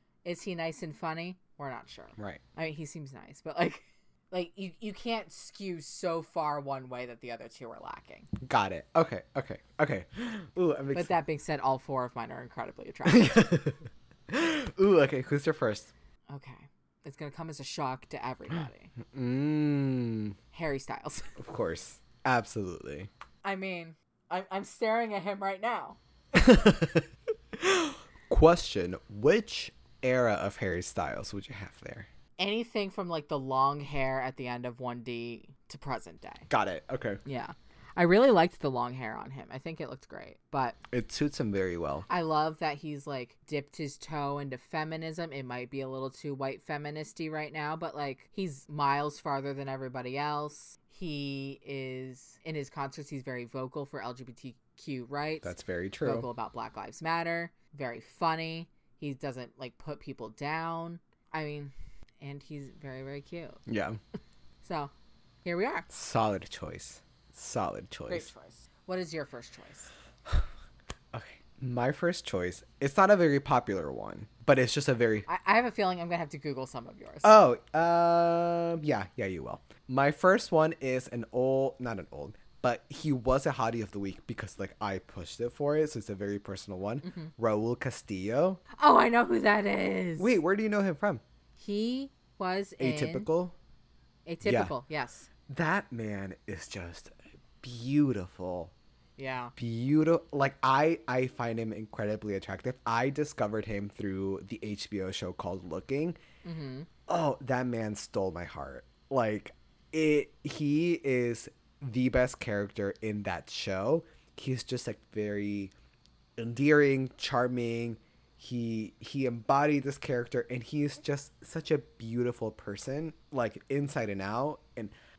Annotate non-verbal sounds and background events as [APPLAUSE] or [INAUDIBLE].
Is he nice and funny? We're not sure. right. I mean, he seems nice, but like [LAUGHS] like you you can't skew so far one way that the other two are lacking. Got it. Okay. Okay. Okay. [GASPS] Ooh, I'm But ex- that being said, all four of mine are [LAUGHS] incredibly attractive. Ooh, okay. Who's your first? okay. It's going to come as a shock to [GASPS] everybody. Mmm. Harry Styles. [LAUGHS] Of course. Absolutely. [LAUGHS] I mean, I'm, I'm staring at him right now. Question, which era of Harry Styles would you have there? anything from like the long hair at the end of 1D to present day. Got it. Okay. Yeah. I really liked the long hair on him. I think it looked great. But It suits him very well. I love that he's like dipped his toe into feminism. It might be a little too white feministy right now, but like he's miles farther than everybody else. He is in his concerts, he's very vocal for LGBTQ rights. That's very vocal true. about Black Lives Matter. Very funny. He doesn't like put people down. I mean, and he's very, very cute. Yeah. So here we are. Solid choice. Solid choice. choice. What is your first choice? Okay. My first choice. It's not a very popular one, but it's just a very I, I have a feeling I'm gonna have to Google some of yours. Oh, um, yeah, yeah, you will. My first one is an old, not an old, but he was a hottie of the week because like I pushed it for it, so it's a very personal one. Raul Castillo. oh, I know who that is. Wait, where do you know him from? he was in Atypical. Atypical. Yes. That man is just beautiful. Yeah. beautiful like i i find him incredibly attractive i discovered him through the hbo show called looking oh that man stole my heart like it he is the best character in that show he's just like very endearing charming he he embodied this character and he is just such a beautiful person like inside and out and